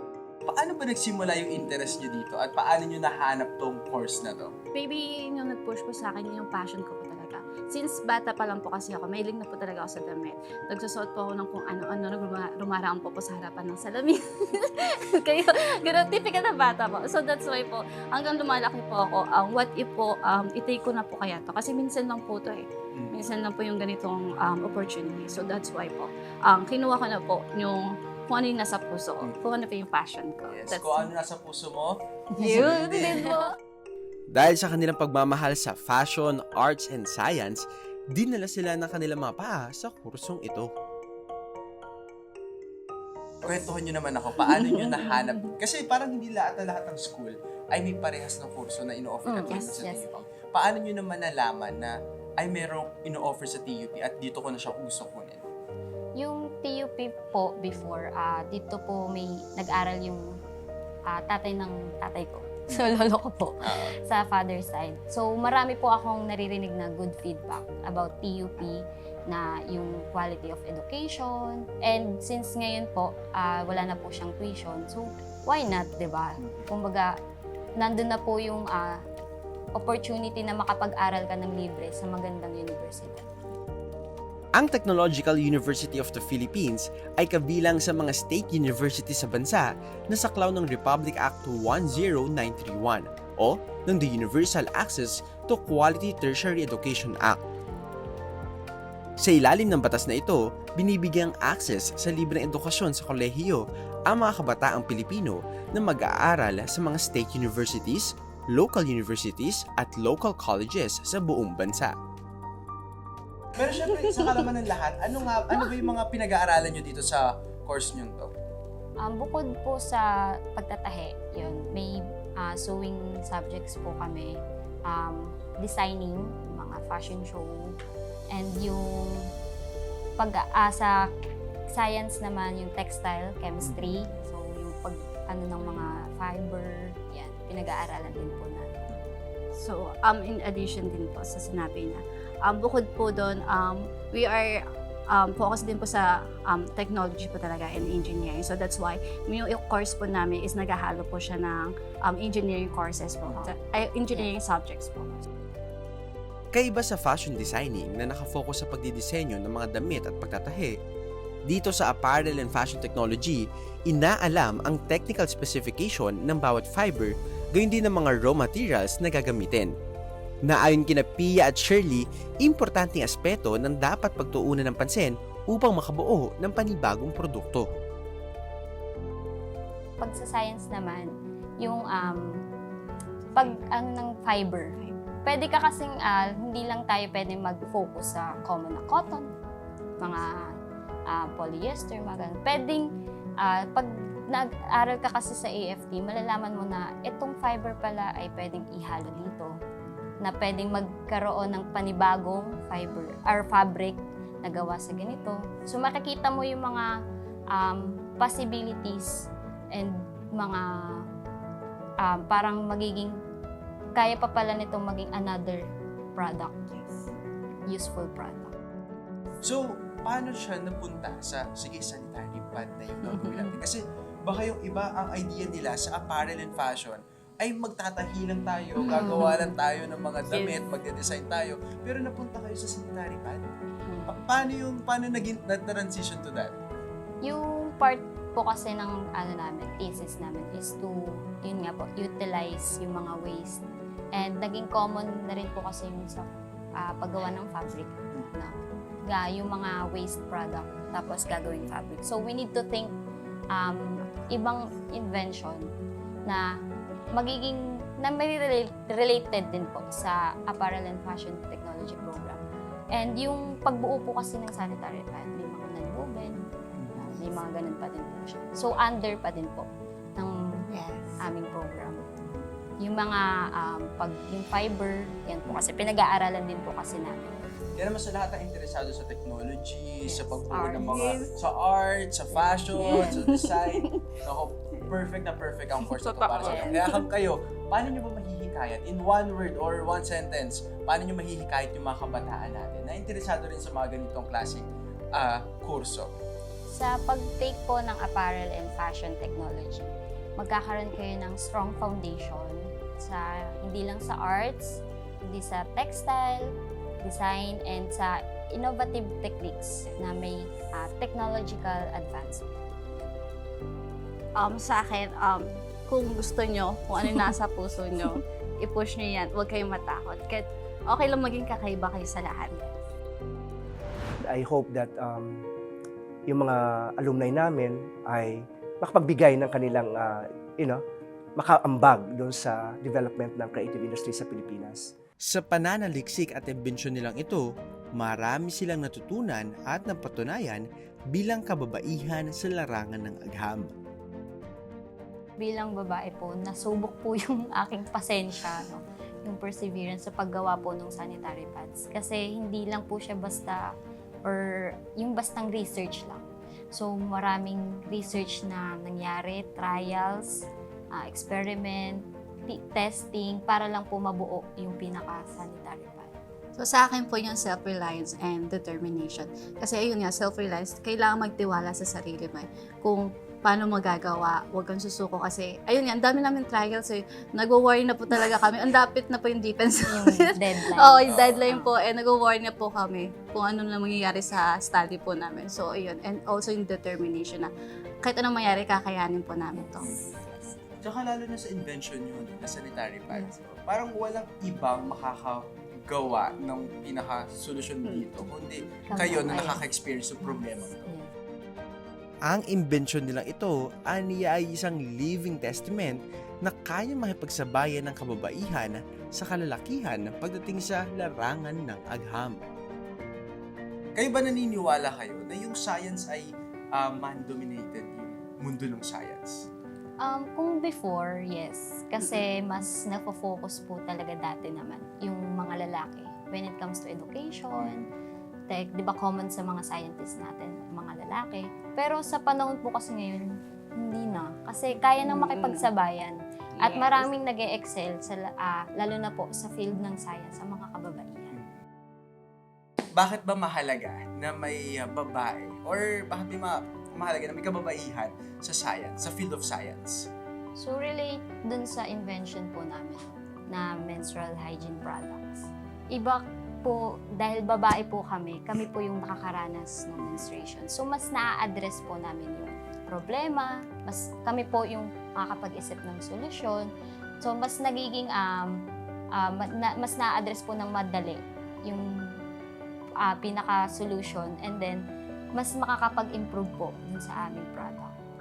Paano ba nagsimula yung interest nyo dito at paano nyo nahanap tong course na to? Maybe yung nag-push po sa akin yung passion ko. Since bata pa lang po kasi ako, mahilig na po talaga ako sa damit. Nagsusuot po ako ng kung ano-ano, rumaraan po po sa harapan ng salamin. Kaya, ganun, typical na bata po. So that's why po, hanggang lumalaki po ako, um, what if po, um, itake ko na po kaya to. Kasi minsan lang po to eh. Mm. Minsan lang po yung ganitong um, opportunity. So that's why po, um, kinuha ko na po yung kung ano yung nasa puso ko, kung ano po yung passion ko. Yes, That's kung ano nasa puso mo, Yun, din po. Dahil sa kanilang pagmamahal sa fashion, arts, and science, dinala sila ng kanilang mga paa sa kursong ito. kwentuhan nyo naman ako, paano nyo nahanap? Kasi parang hindi lahat na lahat ng school ay may parehas ng kurso na ino-offer Mm, katulad yes, sa yes TUP. Paano nyo naman nalaman na ay merong ino-offer sa TUP at dito ko na siya gusto kunin? Yung TUP po before, ah, dito po may nag-aral yung ah, tatay ng tatay ko. So, lolo ko po Ah, sa father side. So, marami po akong naririnig na good feedback about TUP na yung quality of education. And since ngayon po, ah, wala na po siyang tuition. So, why not, di ba? Kumbaga, nandun na po yung ah, opportunity na makapag-aral ka ng libre sa magandang university. Ang Technological University of the Philippines ay kabilang sa mga state university sa bansa na saklaw ng Republic Act 10931 o ng the Universal Access to Quality Tertiary Education Act. Sa ilalim ng batas na ito, binibigyang access sa libreng edukasyon sa kolehiyo ang mga kabataang Pilipino na mag-aaral sa mga state universities, local universities at local colleges sa buong bansa. Pero syempre, sa kalaman ng lahat, ano nga, ano ba yung mga pinag-aaralan nyo dito sa course nyo to? Um, bukod po sa pagtatahe, yun, may ah, sewing subjects po kami, um, designing, mga fashion show, and yung pag ah, sa science naman, yung textile, chemistry, so yung pag ano ng mga fiber, yan, pinag-aaralan din po natin. So, um, in addition din po sa sinabi na, um, bukod po doon, um, we are um, focus din po sa um, technology po talaga and engineering. So, that's why yung course po namin is naghahalo po siya ng um, engineering courses po, ay, engineering subjects po. Kaiba sa fashion designing na nakafocus sa pagdidisenyo ng mga damit at pagtatahe, dito sa apparel and fashion technology, inaalam ang technical specification ng bawat fiber, gayon din ng mga raw materials na gagamitin. Na ayon kina Pia at Shirley, importanteng aspeto ng dapat pagtuunan ng pansin upang makabuo ng panibagong produkto. Pag sa science naman, yung um, pag ano ng fiber, pwede ka kasing ah, hindi lang tayo pwede mag-focus sa common na cotton, mga ah, polyester, mga ganun. Pwedeng, ah, pag nag-aral ka kasi sa AFT, malalaman mo na itong fiber pala ay pwedeng ihalo dito na pwedeng magkaroon ng panibagong fiber or fabric na gawa sa ganito. So makikita mo yung mga um, possibilities and mga um, parang magiging kaya pa pala nitong maging another product. Useful product. So, paano siya napunta sa, sige, sanitary pad na yung gagawin natin? Kasi baka yung iba, ang idea nila sa apparel and fashion, ay magtatahi lang tayo, gagawa lang tayo ng mga damit, magde-design tayo, pero napunta kayo sa sanitary pad. Pa- paano yung, paano naging, na-transition to that? Yung part po kasi ng ano namin, thesis namin is to, yun nga po, utilize yung mga waste. And naging common na rin po kasi yung sa ah, paggawa ng fabric. No? Nga, yung mga waste product, tapos gagawing fabric. So we need to think um, ibang invention na magiging, na may relate, related din po sa apparel and fashion technology program. And yung pagbuo po kasi ng sanitary pad, may mga non-woven, uh, may mga ganun pa din po siya. So under pa din po ng Yes. aming program. Yung mga um, pag yung fiber, yan po kasi pinag-aaralan din po kasi namin. Yan naman sa lahat ng interesado sa technology, sa Yes, pagbuo art. ng mga, sa art, sa fashion, sa design. Ako, perfect na perfect ang course na to para sa Totoo. Kaya kung kayo, paano nyo ba mahihikayat? In one word or one sentence, paano nyo mahihikayat yung mga kabataan natin na interesado rin sa mga ganitong klaseng ah, kurso? Sa pag-take po ng apparel and fashion technology, magkakaroon kayo ng strong foundation sa hindi lang sa arts, hindi sa textile, design, and sa innovative techniques na may ah, technological advancement. Um, sa akin, um, kung gusto nyo, kung ano yung nasa puso nyo, i-push nyo yan. Huwag kayong matakot. Kahit okay lang maging kakaiba kayo sa lahat. I hope that um, yung mga alumni namin ay makapagbigay ng kanilang, ah, you know, makaambag doon sa development ng creative industry sa Pilipinas. Sa pananaliksik at imbensyon nilang ito, marami silang natutunan at napatunayan bilang kababaihan sa larangan ng agham. Bilang babae po, nasubok po yung aking pasensya, no? yung perseverance sa paggawa po ng sanitary pads. Kasi hindi lang po siya basta, or yung bastang research lang. So maraming research na nangyari, trials, ah, experiment, testing, para lang po mabuo yung pinaka-sanitary pad. So sa akin po yung self-reliance and determination. Kasi ayun nga, self-reliance, kailangan magtiwala sa sarili mo. eh. Kung paano magagawa, huwag kang susuko kasi, ayun nga, ang dami namin trials eh. Nag-worry na po talaga kami. Ang dapit na po yung defense. Yung deadline. Oo, yung deadline po. Eh, nag-worry na po kami kung ano na mangyayari sa study po namin. So, ayun. And also yung determination na kahit anong mangyari, kakayanin po namin to. Tsaka lalo na sa invention yun, na sanitary pads. Parang walang ibang makakagawa ng pinaka-solusyon dito, kundi kayo na nakaka-experience ng problema to. Ang imbensyon nilang ito aniya ay isang living testament na kaya makipagsabayan ng kababaihan sa kalalakihan pagdating sa larangan ng agham. Kayo ba naniniwala kayo na yung science ay ah, man-dominated yung mundo ng science? Um, kung before, yes. Kasi mas nafo-focus po talaga dati naman yung mga lalaki. When it comes to education, tech, di ba common sa mga scientists natin, mga lalaki. Pero sa panahon po kasi ngayon, hindi na. Kasi kaya nang makipagsabayan. At Yes. maraming nag excel sa, ah, lalo na po sa field ng science, sa mga kababaihan. Bakit ba mahalaga na may ah, babae or bakit ma- mahalaga na may kababaihan sa science, sa field of science? So relate dun sa invention po namin na menstrual hygiene products. Iba po, dahil babae po kami, kami po yung nakakaranas ng menstruation. So mas na-address po namin yung problema, mas kami po yung makakapag-isip ng solusyon. So mas nagiging, um, ma- na- mas na-address po ng madali yung ah, pinaka-solution and then mas makakapag-improve po dun sa aming product.